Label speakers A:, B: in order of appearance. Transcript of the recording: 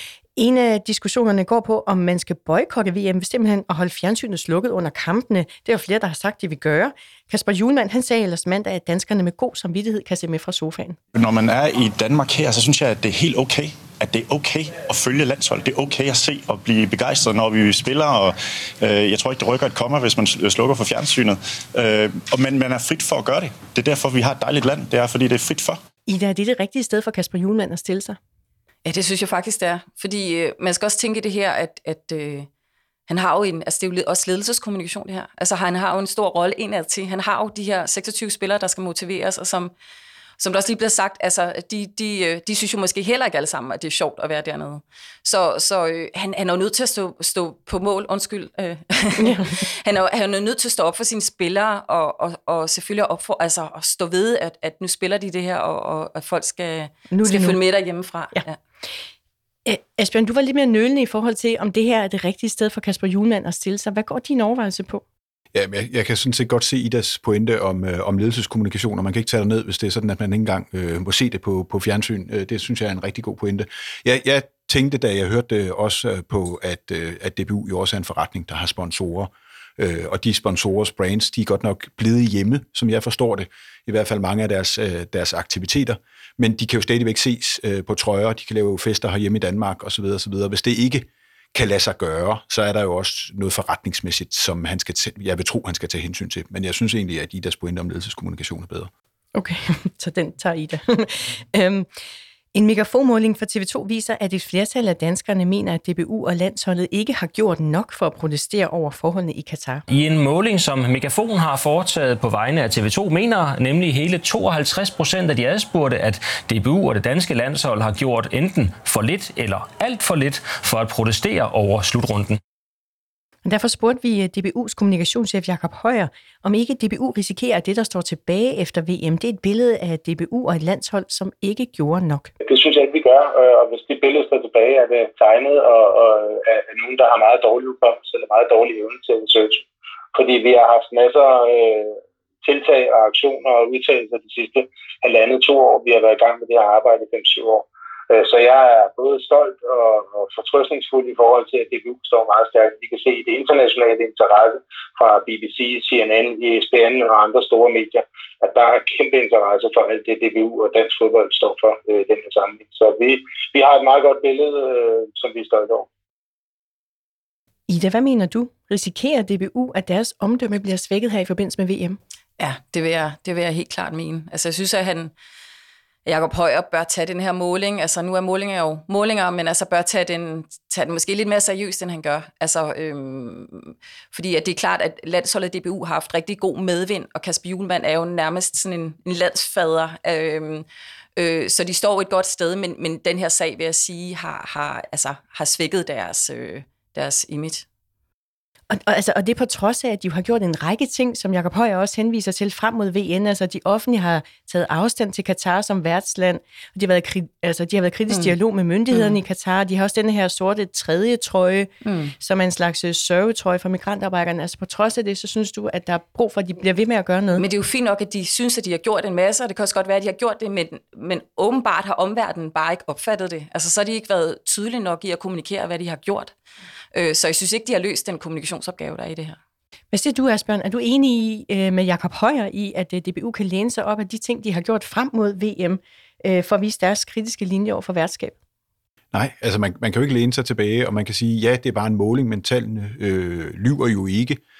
A: En af diskussionerne går på, om man skal boykotte VM ved simpelthen at holde fjernsynet slukket under kampene. Det er jo flere, der har sagt, de vil gøre. Kasper Julemand, han sagde ellers mandag, at danskerne med god samvittighed kan se med fra sofaen.
B: Når man er i Danmark her, så synes jeg, at det er helt okay at det er okay at følge landshold. Det er okay at se og blive begejstret, når vi spiller, og øh, jeg tror ikke, det rykker et komma, hvis man slukker for fjernsynet. Øh, men man er frit for at gøre det. Det er derfor, vi har et dejligt land. Det er, fordi det er frit for.
A: Ida, er det det rigtige sted for Kasper Julemand at stille sig?
C: Ja, det synes jeg faktisk, det er. Fordi øh, man skal også tænke det her, at, at øh, han har jo en, altså det er jo også ledelseskommunikation det her. Altså han har jo en stor rolle indad til. Han har jo de her 26 spillere, der skal motiveres, og som, som der også lige bliver sagt, altså de, de, øh, de synes jo måske heller ikke alle sammen, at det er sjovt at være dernede. Så, så øh, han, han er jo nødt til at stå, stå på mål, undskyld. Øh. han, er, han er nødt til at stå op for sine spillere, og, og, og selvfølgelig op for, altså, at stå ved, at, at nu spiller de det her, og, og at folk skal,
A: nu
C: skal
A: nu.
C: følge med derhjemmefra.
A: Ja. ja. Asbjørn, du var lidt mere nølende i forhold til, om det her er det rigtige sted for Kasper Julemand at stille sig. Hvad går din overvejelse på?
D: Ja, jeg, jeg kan sådan set godt se Idas pointe om, øh, om ledelseskommunikation, og man kan ikke tage det ned, hvis det er sådan, at man ikke engang øh, må se det på, på fjernsyn. Øh, det synes jeg er en rigtig god pointe. Jeg, jeg tænkte, da jeg hørte det også øh, på, at, øh, at DBU jo også er en forretning, der har sponsorer, øh, og de sponsorers brands, de er godt nok blevet hjemme, som jeg forstår det, i hvert fald mange af deres, øh, deres aktiviteter, men de kan jo stadigvæk ses øh, på trøjer, de kan lave fester herhjemme i Danmark osv. osv. Hvis det ikke kan lade sig gøre, så er der jo også noget forretningsmæssigt, som han skal tage, jeg vil tro, han skal tage hensyn til. Men jeg synes egentlig, at Idas pointe om ledelseskommunikation er bedre.
A: Okay, så den tager Ida. øhm, en megafonmåling fra TV2 viser, at et flertal af danskerne mener, at DBU og landsholdet ikke har gjort nok for at protestere over forholdene i Katar.
E: I en måling, som Megafon har foretaget på vegne af TV2, mener nemlig hele 52 procent af de adspurgte, at DBU og det danske landshold har gjort enten for lidt eller alt for lidt for at protestere over slutrunden.
A: Men derfor spurgte vi øh, DBU's kommunikationschef Jakob Højer, om ikke DBU risikerer, at det, der står tilbage efter VM, det er et billede af DBU og et landshold, som ikke gjorde nok.
F: Det synes jeg ikke, vi gør, øh, og hvis det billede står tilbage, er det tegnet og, og af nogen, der har meget dårlig hukommelse eller meget dårlig evne til research. fordi vi har haft masser af øh, tiltag og aktioner og udtalelser de sidste halvandet to år. Vi har været i gang med det her arbejde i 5-7 år. Øh, så jeg er både stolt og, og fortrøstningsfuld i forhold til, at DBU står meget stærkt. Vi kan se det internationale interesse fra BBC, CNN, ESPN og andre store medier, at der er kæmpe interesse for alt det, DBU og dansk fodbold står for øh, i den her sammenhæng. Så vi, vi har et meget godt billede, øh, som vi er stolte over.
A: Ida, hvad mener du? Risikerer DBU, at deres omdømme bliver svækket her i forbindelse med VM?
C: Ja, det vil jeg, det vil jeg helt klart mene. Altså, jeg synes, at han, Jakob Højer bør tage den her måling. Altså, nu er målinger jo målinger, men altså bør tage den, tage den måske lidt mere seriøst, end han gør. Altså, øhm, fordi at det er klart, at landsholdet DBU har haft rigtig god medvind, og Kasper Julemand er jo nærmest sådan en, en landsfader. Øhm, øh, så de står et godt sted, men, men den her sag, vil jeg sige, har, har, altså, har svækket deres, øh, deres image.
A: Og, og, altså, og det er på trods af, at de har gjort en række ting, som Jacob Højer også henviser til frem mod VN. Altså, de offentlige har taget afstand til Katar som værtsland, og de har været, altså, de har været kritisk mm. dialog med myndighederne mm. i Katar. De har også denne her sorte tredje trøje, mm. som er en slags øh, sørgetrøje for migrantarbejderne. Altså, på trods af det, så synes du, at der er brug for, at de bliver ved med at gøre noget.
C: Men det er jo fint nok, at de synes, at de har gjort en masse, og det kan også godt være, at de har gjort det, men, men åbenbart har omverdenen bare ikke opfattet det. Altså, så har de ikke været tydelige nok i at kommunikere, hvad de har gjort. Øh, så jeg synes ikke, de har løst den kommunikationsopgave, der er i det her.
A: Hvad siger du, Asbjørn? Er du enig i, øh, med Jakob Højer i, at øh, DBU kan læne sig op af de ting, de har gjort frem mod VM, for at vise deres kritiske linje over for værtskab?
D: Nej, altså man, man kan jo ikke læne sig tilbage, og man kan sige, ja, det er bare en måling, men tallene øh, lyver jo ikke.